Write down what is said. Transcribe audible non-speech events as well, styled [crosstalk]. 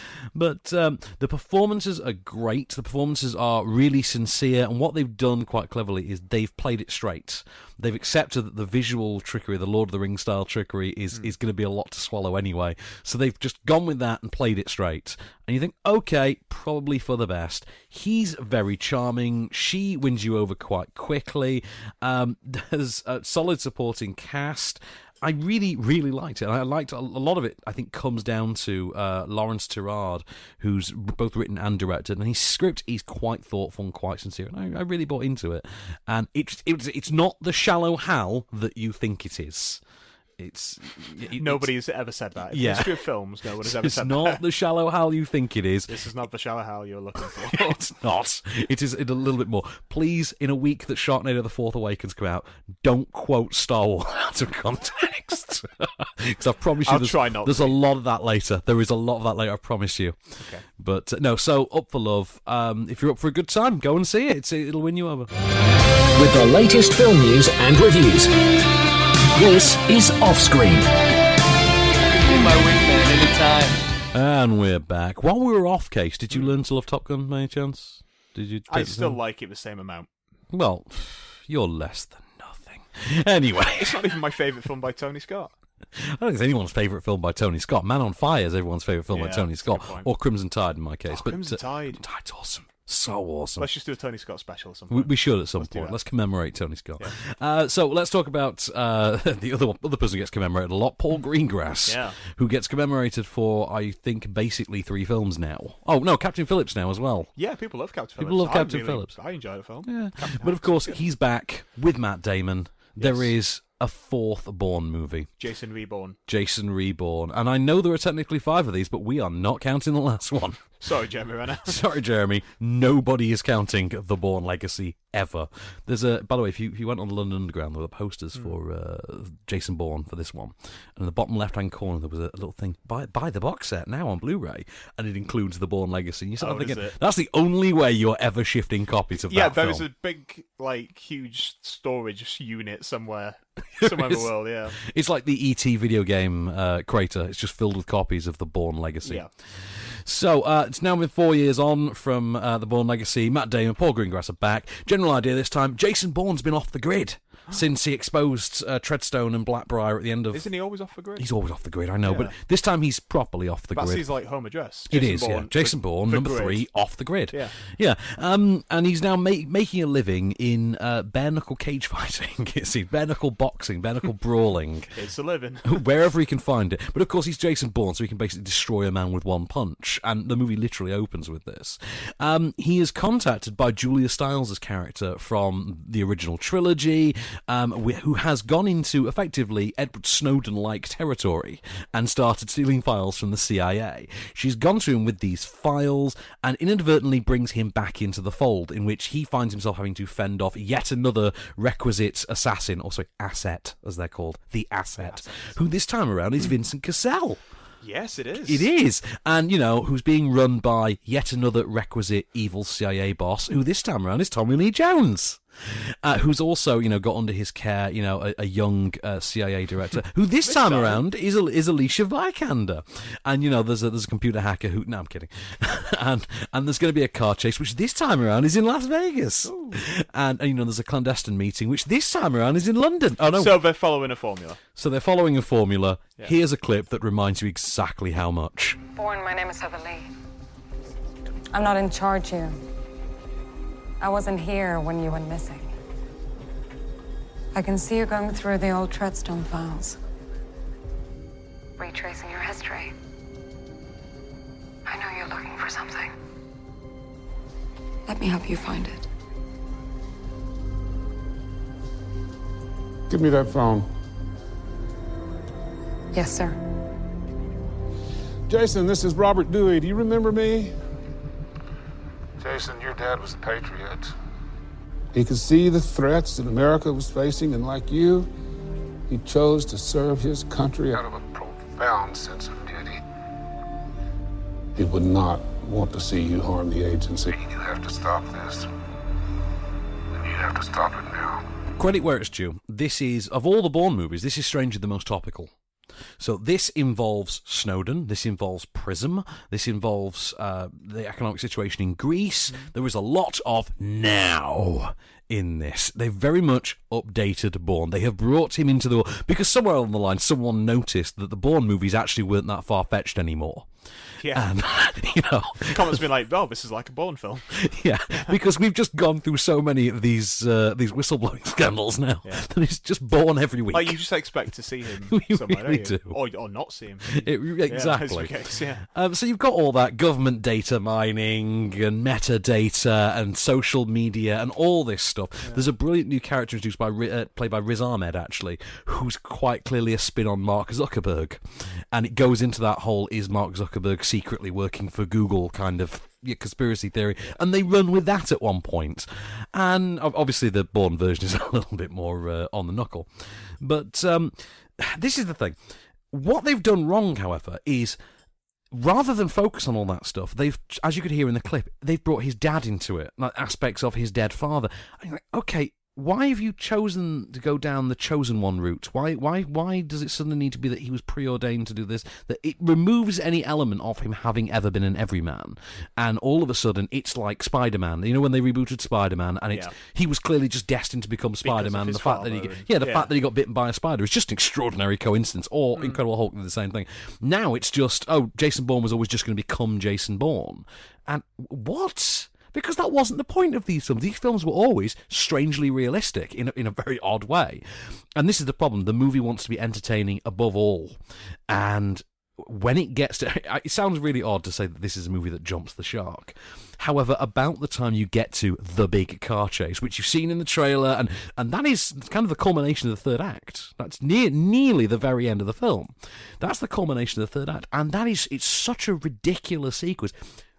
But um, the performances are great. The performances are really sincere, and what they've done quite cleverly is they've played it straight. They've accepted that the visual trickery, the Lord of the Rings style trickery, is is going to be a lot to swallow anyway. So they've just gone with that and played it straight. And you think, okay, probably for the best. He's very charming. She wins you over quite quickly. Um, [laughs] there's a solid supporting cast. I really, really liked it. And I liked a a lot of it. I think comes down to uh, Lawrence Tirard, who's both written and directed, and his script is quite thoughtful and quite sincere. And I, I really bought into it. And it's it's it's not the shallow Hal that you think it is. It's it- it- Nobody's ever said that. In the Yeah. history of films, no one has It's, [laughs] ever it's said not that. the shallow Hal you think it is. This is not the shallow hell you're looking for. [laughs] it's not. It is a little bit more. Please, in a week that Sharknado: The Fourth Awakens come out, don't quote Star Wars [laughs] out of context. [laughs] Because I promise you, I'll there's, try not there's a lot of that later. There is a lot of that later. I promise you. Okay. But uh, no, so up for love. Um, if you're up for a good time, go and see it. It's, it'll win you over. with the latest film news and reviews. This is Offscreen. my wingman anytime. And we're back. While we were off case, did you learn to love Top Gun by any chance? Did you? I take the still time? like it the same amount. Well, [sighs] you're less than nothing. Anyway. [laughs] It's not even my favourite film by Tony Scott. I don't think it's anyone's favourite film by Tony Scott. Man on Fire is everyone's favourite film by Yeah, Tony that's a good Scott, point. or Crimson Tide in my case. Oh, but Crimson uh, Tide. Crimson Tide's awesome, so awesome. Let's just do a Tony Scott special. We, Sometime. we should at some Let's do point. that. Let's commemorate Tony Scott. Uh, so let's talk about uh, [laughs] the other one, other person who gets commemorated a lot, Paul Greengrass, Yeah. who gets commemorated for I think basically three films now. Oh no, Captain Phillips now as well. Yeah, people love Captain People Phillips. love I Captain really- Phillips. I enjoyed the film. Yeah. But of course, he's back with Matt Damon. There is a fourth Born movie. Jason Reborn. Jason Reborn. And I know there are technically five of these, but we are not counting the last one. Sorry, [laughs] Jeremy Renner. [laughs] Sorry, Jeremy. Nobody is counting the Born Legacy ever. There's a. By the way, if you, if you went on the London Underground, there were posters Hmm. for uh, Jason Bourne for this one, and in the bottom left-hand corner there was a little thing buy buy the box set now on Blu-ray, and it includes the Born Legacy. And you start Oh, thinking is it? that's the only way you're ever shifting copies of yeah, that there film. was a big, like, huge storage [laughs] unit somewhere, somewhere in the is. world. Yeah, It's like the ET video game uh, crater. It's just filled with copies of the Born Legacy. yeah. So uh, it's now been four years on from uh, the Bourne legacy. Matt Damon, Paul Greengrass are back. General idea this time: Jason Bourne's been off the [gasps] grid since he exposed uh, Treadstone and Blackbriar at the end of. Isn't he always off the grid? He's always off the grid, I know, but Yeah. this time he's properly off the That's grid. his like home address. It Jason is, yeah. Bourne, Jason the- Bourne, the number grid. three, off the grid. Yeah. yeah. Um, and he's now ma- making a living in uh, bare knuckle cage [laughs] fighting. it seems bare knuckcle boxing, bare knuckle [laughs] brawling It's a living. [laughs] wherever he can find it. But of course, he's Jason Bourne, so he can basically destroy a man with one punch. And the movie literally opens with this. Um, he is contacted by Julia Stiles' character from the original trilogy, um, wh- who has gone into effectively Edward Snowden like territory and started stealing files from the CIA. She's gone to him with these files and inadvertently brings him back into the fold, in which he finds himself having to fend off yet another requisite assassin, or sorry, asset, as they're called, the asset, who this time around is Vincent Cassell. Yes, it is. It is. And, you know, who's being run by yet another requisite evil CIA boss, who this time around is Tommy Lee Jones. Uh, who's also, you know, got under his care, you know, a, a young uh, CIA director who this, time, around is a, is Alicia Vikander, and you know, there's a, there's a computer hacker who, no, I'm kidding, [laughs] and and there's going to be a car chase which this time around is in Las Vegas, and, and you know, there's a clandestine meeting which this time around is in London. Oh no, So they're following a formula. so they're following a formula. Here's a clip that reminds you exactly how much. Born, my name is Heather Lee. I'm not in charge here. I wasn't here when you went missing. I can see you going through the old Treadstone files, retracing your history. I know you're looking for something. Let me help you find it. Give me that phone. Yes, sir. Jason, this is Robert Dewey. Do you remember me? Jason, your dad was a patriot. He could see the threats that America was facing, and like you, he chose to serve his country. Out of a profound sense of duty, He would not want to see you harm the agency. you have to stop this. And you have to stop it now. Credit where it's due. This is of all the Bourne movies, this is strangely the most topical. So this involves Snowden. This involves Prism. This involves uh, the economic situation in Greece. There is a lot of now in this. They've very much updated Bourne. They have brought him into the because somewhere along the line, someone noticed that the Bourne movies actually weren't that far fetched anymore. Yeah. And [laughs] you know, Comments been like, oh, this is like a [laughs] Bourne film. yeah, because we've just gone through so many of these uh, these whistleblowing [laughs] scandals now that it's just born every week. Like you just expect to see him [laughs] We somewhere, really don't you? do. Or, or not see him. [laughs] It- exactly. Yeah, that's the case, yeah. Um, so you've got all that government data mining and metadata and social media and all this stuff. There's a brilliant new character introduced by Ri- uh, played by Riz Ahmed actually, who's quite clearly a spin on Mark Zuckerberg, and it goes into that whole is Mark Zuckerberg secretly working for Google kind of yeah, conspiracy theory, and they run with that at one point. And ob- obviously, the Bourne version is [laughs] a little bit more uh, on the knuckle. But um, this is the thing. What they've done wrong, however, is rather than focus on all that stuff, they've, as you could hear in the clip, they've brought his dad into it, like aspects of his dead father. And you're like, okay, why have you chosen to go down the chosen one route? Why, why, why does it suddenly need to be that he was preordained to do this? That it removes any element of him having ever been an everyman, and all of a sudden it's like Spider-Man. You know when they rebooted Spider-Man, and it's Yeah. he was clearly just destined to become Spider-Man. his The fact that he, father get- and- yeah, the yeah. Hmm. fact that he got bitten by a spider is just an extraordinary coincidence. Or Incredible Hulk did the same thing. Now it's just, oh, Jason Bourne was always just going to become Jason Bourne. And what? Because that wasn't the point of these films. These films were always strangely realistic in a, in a very odd way. And this is the problem. The movie wants to be entertaining above all. And when it gets to [laughs] it sounds really odd to say that this is a movie that jumps the shark however about the time you get to the big car chase which you've seen in the trailer and and that is kind of the culmination of the third act that's near nearly the very end of the film that's the culmination of the third act and that is it's such a ridiculous sequence